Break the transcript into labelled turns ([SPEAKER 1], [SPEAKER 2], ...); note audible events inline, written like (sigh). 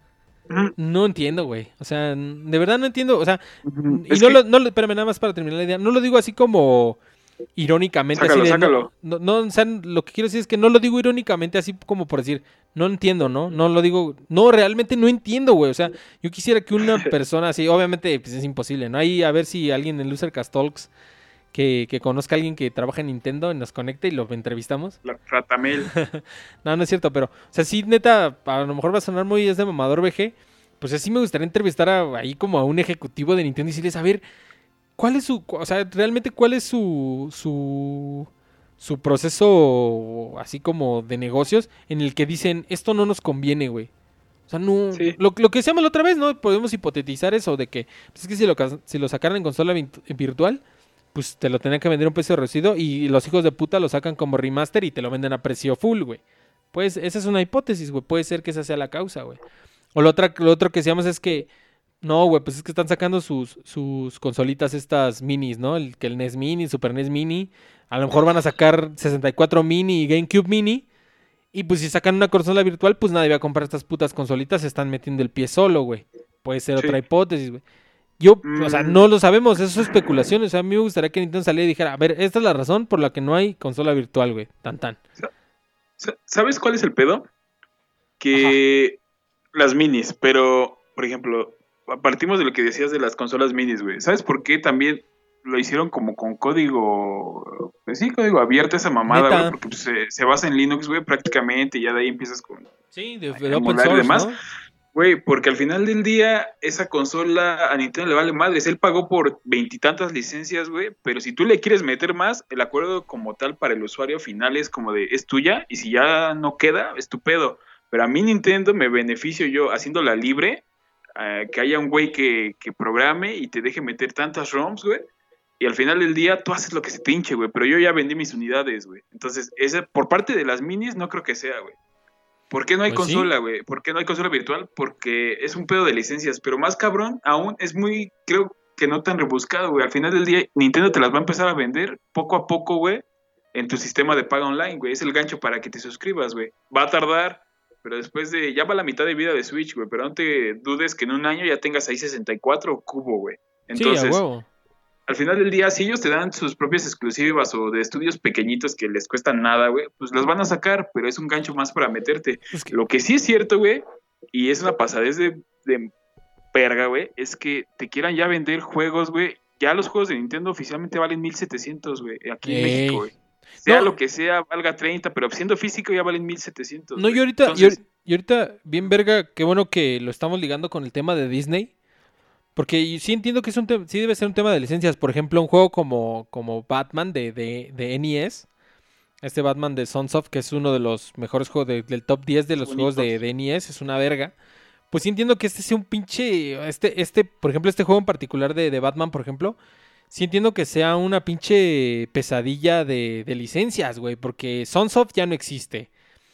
[SPEAKER 1] no entiendo, güey. O sea, de verdad no entiendo. O sea, y no,
[SPEAKER 2] que-
[SPEAKER 1] lo, no lo- espérame, nada más para terminar la idea. No lo digo así como irónicamente.
[SPEAKER 2] Sácalo,
[SPEAKER 1] así de, no-
[SPEAKER 2] sácalo.
[SPEAKER 1] No, no, o sea, lo que quiero decir es que no lo digo irónicamente así como por decir, no entiendo, ¿no? No lo digo, no, realmente no entiendo, güey. O sea, yo quisiera que una (laughs) persona así, obviamente pues, es imposible, ¿no? Ahí a ver si alguien en Losercast Talks que, que conozca a alguien que trabaja en Nintendo nos conecte y lo entrevistamos.
[SPEAKER 2] La Ratamel. (laughs)
[SPEAKER 1] No, no es cierto, pero, o sea, sí, neta, a lo mejor va a sonar muy es de mamador VG, pues así me gustaría entrevistar a- ahí como a un ejecutivo de Nintendo y decirles, a ver, ¿cuál es su, o sea, realmente cuál es su, su, su proceso así como de negocios en el que dicen, esto no nos conviene, güey? O sea, no,
[SPEAKER 2] Sí.
[SPEAKER 1] lo, lo que decíamos la otra vez, ¿no? Podemos hipotetizar eso de que, pues es que si lo, si lo sacaran en consola virtual, pues te lo tenían que vender a un precio reducido y los hijos de puta lo sacan como remaster y te lo venden a precio full, güey. Pues esa es una hipótesis, güey. Puede ser que esa sea la causa, güey. O lo, otra, lo otro que decíamos es que, no, güey, pues es que están sacando sus, sus consolitas estas minis, ¿no? El, que el NES Mini, Super NES Mini. A lo mejor van a sacar 64 Mini y GameCube Mini. Y pues si sacan una consola virtual, pues nadie va a comprar estas putas consolitas. Se están metiendo el pie solo, güey. Puede ser
[SPEAKER 2] Sí.
[SPEAKER 1] otra hipótesis, güey. Yo, o sea,
[SPEAKER 2] Mm.
[SPEAKER 1] no lo sabemos, eso es especulación. O sea, a mí me gustaría que Nintendo saliera y dijera, a ver, esta es la razón por la que no hay consola virtual, güey. Tan tan.
[SPEAKER 2] Sa- ¿Sabes cuál es el pedo? Que las minis, pero, por ejemplo, partimos de lo que decías de las consolas minis, güey. ¿Sabes por qué también lo hicieron como con código, pues sí, código abierto esa mamada, güey? Porque pues, se, se basa en Linux, güey, prácticamente, y ya de ahí empiezas con...
[SPEAKER 1] Sí, de,
[SPEAKER 2] de open source, demás. Güey, porque al final del día, esa consola a Nintendo le vale madres. Él pagó por veintitantas licencias, güey. Pero si tú le quieres meter más, el acuerdo como tal para el usuario final es como de, es tuya. Y si ya no queda, es tu pedo. Pero a mí Nintendo me beneficio yo haciéndola libre. eh, que haya un güey que, que programe y te deje meter tantas ROMs, güey. Y al final del día tú haces lo que se te hinche, güey. Pero yo ya vendí mis unidades, güey. Entonces, ese, por parte de las minis, no creo que sea, güey. ¿Por qué no hay
[SPEAKER 1] Pues
[SPEAKER 2] consola, güey? ¿Por qué no hay consola virtual? Porque es un pedo de licencias, pero más cabrón, aún es muy, creo que no tan rebuscado, güey. Al final del día, Nintendo te las va a empezar a vender poco a poco, güey, en tu sistema de paga online, güey. Es el gancho para que te suscribas, güey. Va a tardar, pero después de, ya va la mitad de vida de Switch, güey, pero no te dudes que en un año ya tengas ahí 64 cubo, güey. Entonces,
[SPEAKER 1] sí, a huevo.
[SPEAKER 2] Al final del día, si ellos te dan sus propias exclusivas o de estudios pequeñitos que les cuestan nada, güey, pues las van a sacar, pero es un gancho más para meterte.
[SPEAKER 1] Que-
[SPEAKER 2] Lo que sí es cierto, güey, y es una pasadez de, de perga, güey, es que te quieran ya vender juegos, güey. Ya los juegos de Nintendo oficialmente valen 1700, güey, aquí en. México, güey. Sea
[SPEAKER 1] No.
[SPEAKER 2] lo que sea, valga 30, pero siendo físico ya valen 1700.
[SPEAKER 1] No, y ahorita,
[SPEAKER 2] Entonces,
[SPEAKER 1] y ahorita, bien verga, qué bueno que lo estamos ligando con el tema de Disney. Porque sí entiendo que es un sí debe ser un tema de licencias. Por ejemplo, un juego como, como Batman de, de, de NES. Este Batman de Sunsoft, que es uno de los mejores juegos de- del top 10 de los juegos de, de NES, es una verga. Pues sí entiendo que este sea un pinche. Este, este, por ejemplo, este juego en particular de, de Batman, por ejemplo. Sí entiendo que sea una pinche pesadilla de, de licencias, güey. Porque Sunsoft ya no existe.